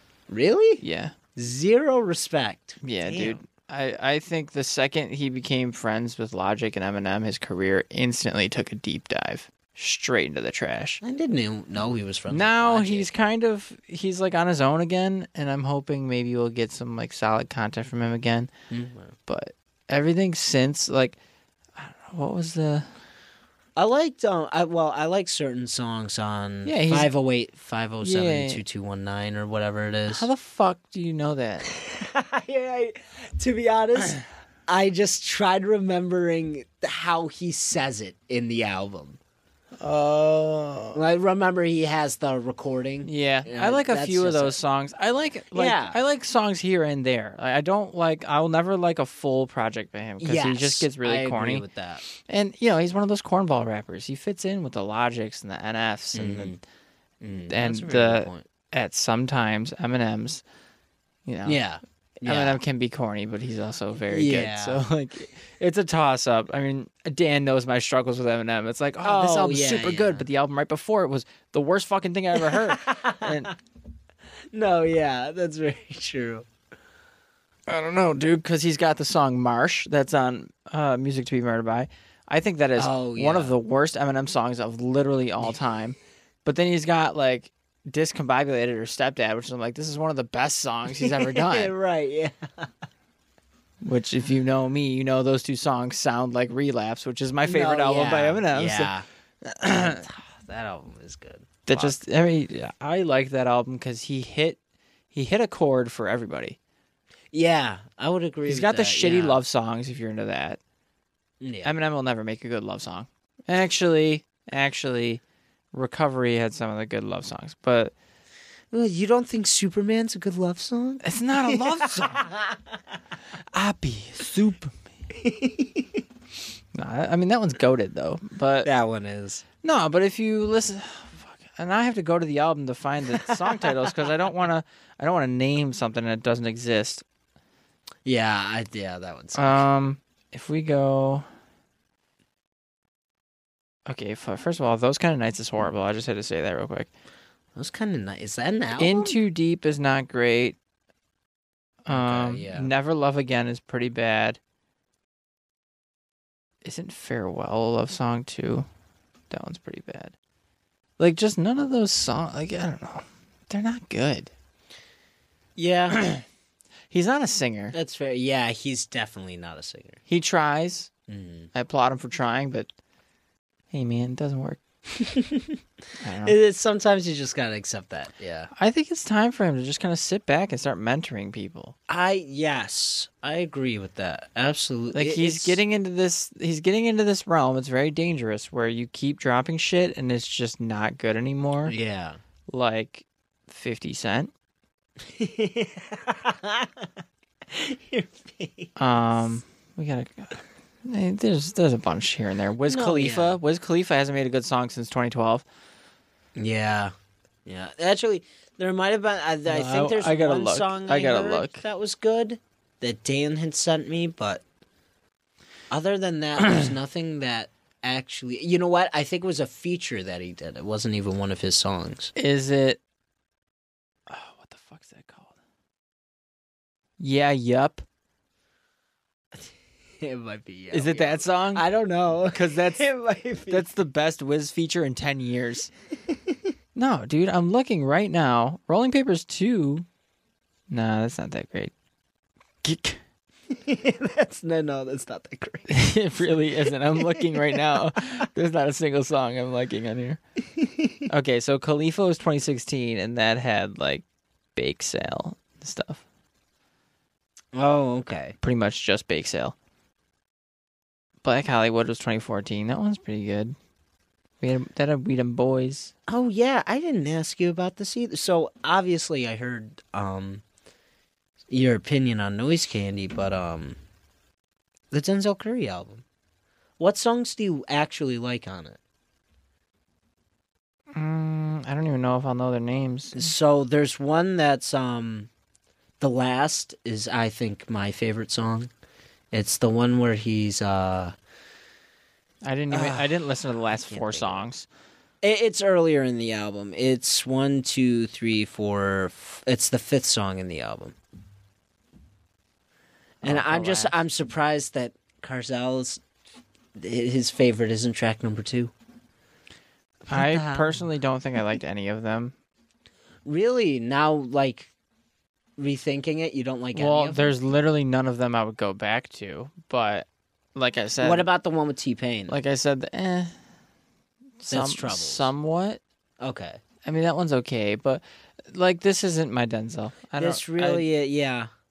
Really? Yeah, Zero respect. Yeah, Damn. dude. I, I think the second he became friends with Logic and Eminem, his career instantly took a deep dive straight into the trash. I didn't even know he was from. Now Logic. he's kind of he's like on his own again, and I'm hoping maybe we'll get some like solid content from him again. Mm-hmm. But everything since like I don't know, what was the I liked um I well I like certain songs on Yeah, he's- 508 507 Yeah. 2219 or whatever it is. how the fuck do you know that? I- I- to be honest, I just tried remembering how he says it in the album. Oh. I remember he has the recording. Yeah, Yeah, I like a that's few of just a- those songs. I like, like Yeah. I like songs here and there. I I don't like. I'll never like a full project by him because he Yes, just gets really I agree corny. with that. and you know, he's one of those cornball rappers. He fits in with the Logics and the NFs and Mm, the, and that's a very good the point. at sometimes Eminem's. You know, yeah. yeah. Eminem can be corny, but he's also very Yeah. good. So like, it's a toss up. I mean, Dan knows my struggles with Eminem. It's like, oh, this Oh, album's yeah, super yeah. good, but the album right before it was the worst fucking thing I ever heard. and No, yeah, that's very true. I don't know, dude, because he's got the song "Marsh" that's on uh, "Music to Be Murdered By." I think that is Oh, one yeah. of the worst Eminem songs of literally all time. but then he's got like "Discombobulated" or "Stepdad," which I'm like, this is one of the best songs he's ever done. right, yeah. which, if you know me, you know those two songs sound like "Relapse," which is my favorite No, album by yeah, Eminem. so Yeah. that album is good. that just, I mean, I like that album because he hit he hit a chord for everybody. Yeah, I would agree. He's with got the that, shitty yeah. love songs if you're into that. Yeah. Eminem will never make a good love song. Actually, actually, Recovery had some of the good love songs, but Well, You don't think Superman's a good love song? it's not a love song. I be Superman. no, I I mean that one's goaded though. But That one is. no, but if you listen, fuck, and I have to go to the album to find the song titles because I don't want to. I don't want to name something that doesn't exist. Yeah, I, yeah, that one's. Um, if we go. Okay, f- first of all, those kind of nights is horrible. I just had to say that real quick. that was kind of nice. Is that an album? In Too Deep is not great. Um, yeah. Never Love Again is pretty bad. Isn't Farewell a love song too? That one's pretty bad. Like just none of those songs. Like I don't know, they're not good. yeah, He's not a singer. that's fair. Yeah, he's definitely not a singer. He tries. Mm. I applaud him for trying, but hey, man, it doesn't work. I don't know. It, it's- sometimes you just gotta accept that. Yeah. I think it's time for him to just kind of sit back and start mentoring people. I yes, I agree with that. Absolutely. like It- he's it's- getting into this he's getting into this realm it's very dangerous where you keep dropping shit and it's just not good anymore Yeah. like 50 cent Your face. um we gotta eh, there's there's a bunch here and there wiz No, khalifa yeah. wiz khalifa hasn't made a good song since 2012 Yeah. Yeah. Actually, there might have been. I, I No, I- think there's I gotta one look. song I I, gotta heard look. that was good that Dan had sent me, but other than that, there's nothing that actually. You know what? I think it was a feature that he did. It wasn't even one of his songs. is it oh what the fuck's that called yeah yup It might be. Oh, Yeah, is it that song I don't know. because that's It might be. That's the best whiz feature in 10 years. no, dude, I'm looking right now. Rolling Papers 2. Nah, that's not that great. Geek. that's no, no. That's not that great. it really isn't. I'm looking right now. There's not a single song I'm liking on here. Okay, so Khalifa was 2016, and that had like bake sale and stuff. Oh, okay. Pretty much just bake sale. Black Hollywood was 2014. That one's pretty good. We had that had We Dem Boys. Oh yeah, I didn't ask you about this either. So obviously, I heard um your opinion on Noise Candy, but um the Denzel Curry album. What songs do you actually like on it? Mm, I don't even know if I'll know their names. So there's one that's um the last is I think my favorite song. It's the one where he's uh I didn't even. I didn't listen to the last can't four think of it. songs. it- it's earlier in the album. It's one, two, three, four. F- it's the fifth song in the album. And I'll I'm go just last. I'm surprised that Carzel's his favorite isn't track number two. the I hell? personally don't think I liked any of them. Really? Now, like rethinking it, you don't like well, any of them? there's literally none of them I would go back to. But like I said, What about the one with T Pain? like I said, the, eh, some, Troubles. somewhat. okay, I mean, that one's okay, but like this isn't my Denzel. I don't, that's really it. Yeah,